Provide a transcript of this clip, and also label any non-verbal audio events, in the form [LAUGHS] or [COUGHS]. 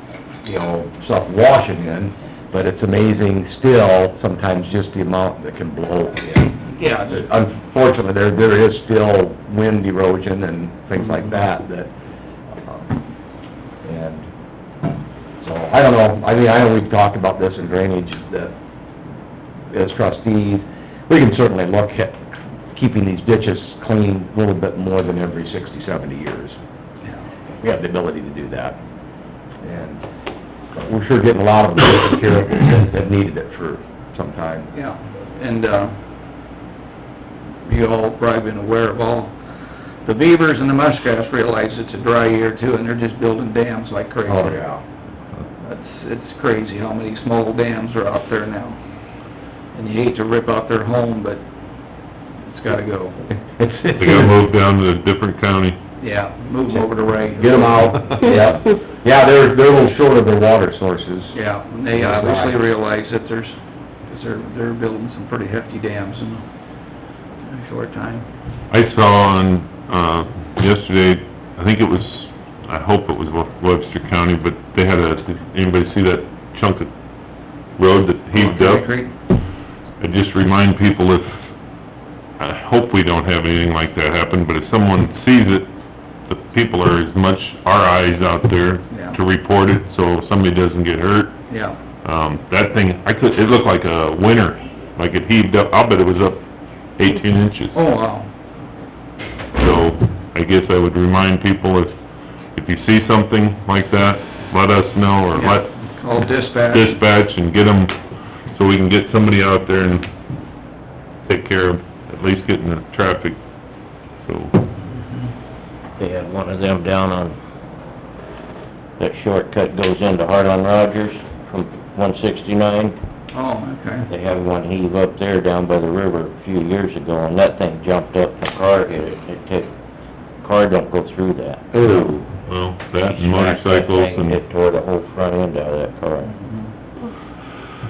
you know, stuff washing in, but it's amazing still, sometimes just the amount that can blow in. Yeah, But Unfortunately, there, there is still wind erosion and things like that, that, um, and, so, I don't know, I mean, I know we've talked about this in drainage, that as trustees, we can certainly look at keeping these ditches clean a little bit more than every sixty, seventy years. We have the ability to do that. And we're sure getting a [COUGHS] lot of them here that have needed it for some time. Yeah, and, uh, you all probably been aware of all, the beavers and the muskrats realize it's a dry year too, and they're just building dams like crazy. Oh, yeah. It's, it's crazy how many small dams are out there now. And you hate to rip out their home, but it's gotta go. They gotta move down to a different county. Yeah, move 'em over to Ray. Get them [LAUGHS] out, yeah. Yeah, they're, they're a little short of their water sources. Yeah, and they obviously realize that there's, 'cause they're, they're building some pretty hefty dams in a short time. I saw on, uh, yesterday, I think it was, I hope it was Webster County, but they had a, did anybody see that chunk of road that heaved up? Cherry Creek? I just remind people if, I hope we don't have anything like that happen, but if someone sees it, the people are as much our eyes out there Yeah. to report it, so somebody doesn't get hurt. Yeah. Um, that thing, I could, it looked like a winter, like it heaved up, I'll bet it was up eighteen inches. Oh, wow. So, I guess I would remind people if, if you see something like that, let us know, or let Yeah, Call Oh, dispatch. dispatch and get them, so we can get somebody out there and take care of, at least getting the traffic, so. They had one of them down on, that shortcut goes into Hart on Rogers from one sixty-nine. Oh, okay. They had one heave up there down by the river a few years ago, and that thing jumped up, the car hit it, it took, car don't go through that. Ooh. Well, that and motorcycles and, It tore the whole front end out of that car.